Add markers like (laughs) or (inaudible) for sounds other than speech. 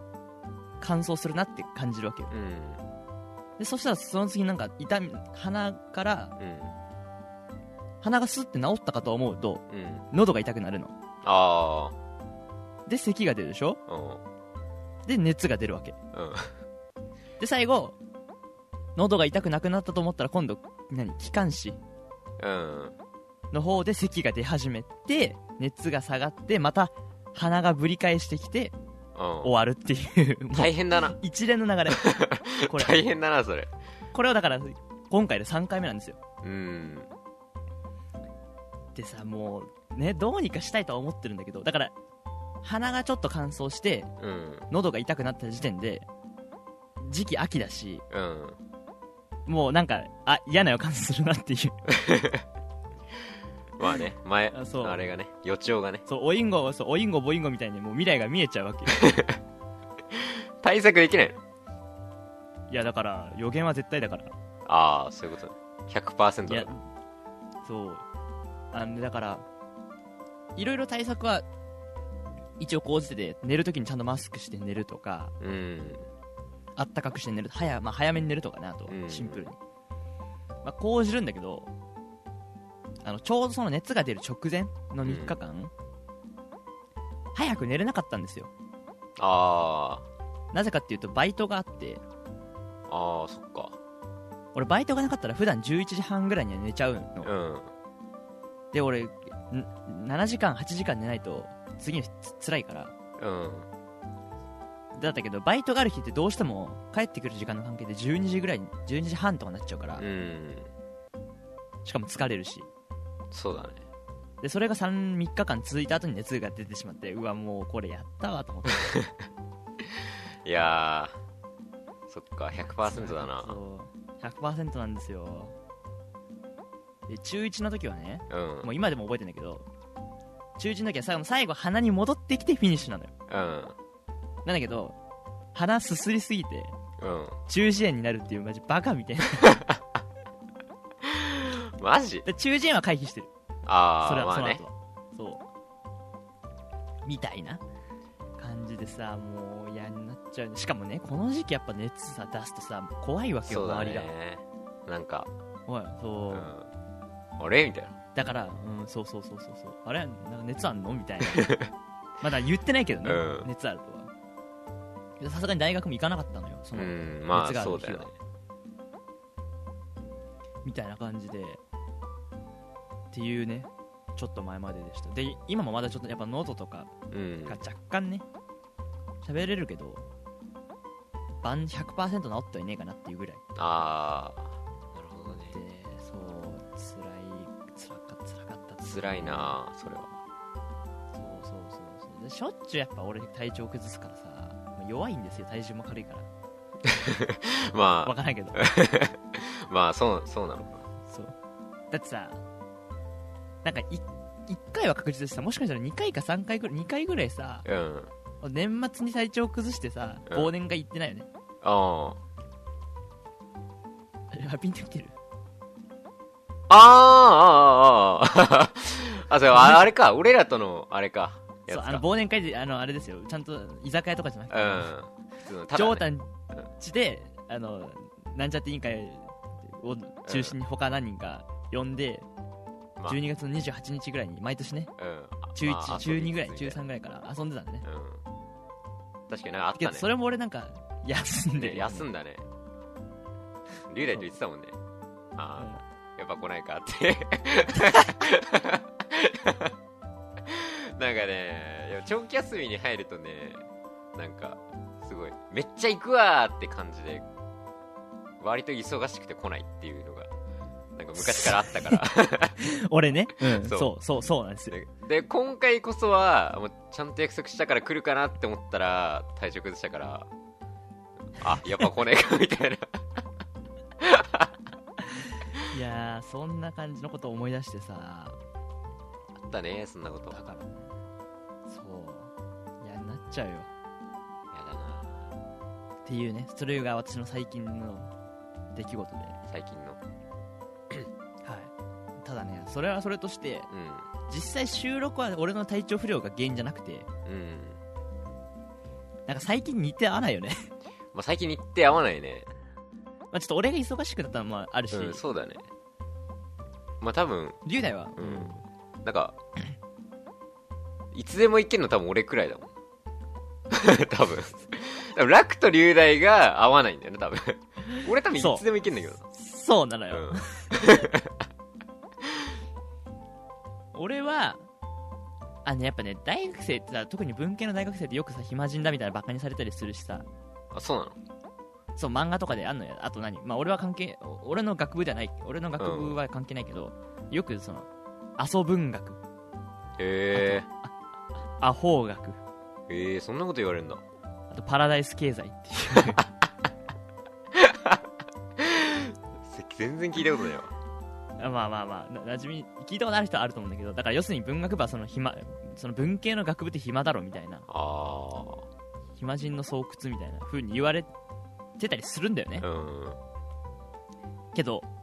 乾燥するなって感じるわけよ。うんで、そしたらその次なんか、痛み、鼻から、うん鼻がスって治ったかと思うと、うん喉が痛くなるの。あで、咳が出るでしょあうんで熱が出るわけうんで最後喉が痛くなくなったと思ったら今度何気管支うんの方で咳が出始めて熱が下がってまた鼻がぶり返してきてう終わるっていうんもう大変だな一連の (laughs) 流れこ大れ変だなそれこれをだから今回で3回目なんですようんでさもうねどうにかしたいとは思ってるんだけどだから鼻がちょっと乾燥してうん喉が痛くなった時点で時期秋だしうんもうなんかあ嫌な予感するなっていうまあね前あそうあれがね予兆がねそうおインゴそうおインゴボインゴみたいにもう未来が見えちゃうわけ (laughs) よ対策できないのいやだから予言は絶対だからああそういうことね100%いやだそうあのだからいろいろ対策は一応講じてて寝るときにちゃんとマスクして寝るとかうんあったかくして寝る早,、まあ、早めに寝るとかねあとうんシンプルに、まあ、講じるんだけどあのちょうどその熱が出る直前の3日間、早く寝れなかったんですよあなぜかっていうとバイトがあってあああそっか俺バイトがなかったら普段11時半ぐらいには寝ちゃうの、うんで俺ん7時間8時間寝ないと次の日つ辛いからうんだったけどバイトがある日ってどうしても帰ってくる時間の関係で12時ぐらいに12時半とかになっちゃうから、うんしかも疲れるしそうだねでそれが 3, 3日間続いた後に熱が出てしまってうわもうこれやったわと思っていやーそっか100%だなそう100%なんですよで中1の時はねうんもう今でも覚えてんだけど中1の時は最後最後鼻に戻ってきてフィニッシュなのようんなんだけど鼻すすりすぎてうん中耳炎になるっていうマジバカみたいな (laughs) マジで中耳炎は回避してるあそれあはまそあのね後は、そうみたいな感じでさもう嫌になっちゃうしかもねこの時期やっぱ熱さ出すとさ怖いわけよそうだ周りがねなんかおいそうう、んあれみたいなだから、うん、そうそうそうそうそうあれなんか熱あんのみ (laughs) たいなまだ言ってないけどね、うん熱あるとはさすがに大学も行かなかったのよそうの、んま熱がああるそうだよねみたいな感じでっていうねちょっと前まででしたで今もまだちょっとやっぱ喉とかうんが若干ね喋れるけど晩100%治ってはいねえかなっていうぐらいああなるほどねでそう辛い辛かった辛かったっす辛いなそれはそうそうそうそうでしょっちゅうやっぱ俺体調崩すからさまあ弱いんですよ体重も軽いから分まからん (laughs) けどあまあそうそうなのかそうだってさなんか1回は確実でさもしかしたら2回か3回ぐらい2回ぐらいさなうん年末に体調崩してさうん忘年会行ってないよね、あーあピンときてるあーあーあーあーあそうああれか俺らとのあれかやそうつあのか忘年会であのあれですよちゃんと居酒屋とかじゃなくて、うん上ただね丹地で、あのなんちゃって委員会を中心に他何人か呼んで、まあ12月の28日ぐらいに毎年ねうん中1、まあ12ぐらい遊びに行くみた13ぐらいから遊んでたんだねいなうん確かになんかあっけたどねそれも俺なんか休んでね休んでだね龍大と言ってたもんねああやっぱ来ないかってなんかねいや長期休みに入るとねなんかすごいめっちゃ行くわーって感じで割と忙しくて来ないっていうのがなんか昔からあったから俺ね、うん、そうそうそうそうなんですよでで今回こそはもうちゃんと約束したから来るかなって思ったら体調崩したからあやっぱ来ねえかみたいないやーそんな感じのことを思い出してさあったねそんなことだからそう嫌になっちゃうよやだなっていうねそれが私の最近の出来事で最近のはい、ただねそれはそれとしてう実際収録は俺の体調不良が原因じゃなくてんうんなんか最近似て合わないよね (laughs) まあ最近日程合わないねまあちょっと俺が忙しくなったのもあるしうんそうだねまあ多分龍大は、うんなんか (laughs) いつでも行けるの多分俺くらいだもん多分多分楽と龍大が合わないんだよね、多分。俺多分いそうつでもいけんだけどそうなのな。よ、うん。俺はあのねやっぱね大学生ってさ特に文系の大学生ってよくさ暇人だみたいなバカにされたりするしさあ、そうな (laughs) のそう漫画とかであんのよあと何まあ俺は関係お俺の学部じゃない俺の学部は関係ないけど、よくその阿蘇文学へアホー学え。へえ、そんなこと言われるんだ。あとパラダイス経済っていうせ全然聞いたことないわ。あまあまあまあな馴染み聞いたことある人はあると思うんだけどだから要するに文学部はその暇その文系の学部って暇だろみたいなあ暇人の巣窟みたいな風に言われてたりするんだよねー。うん。けど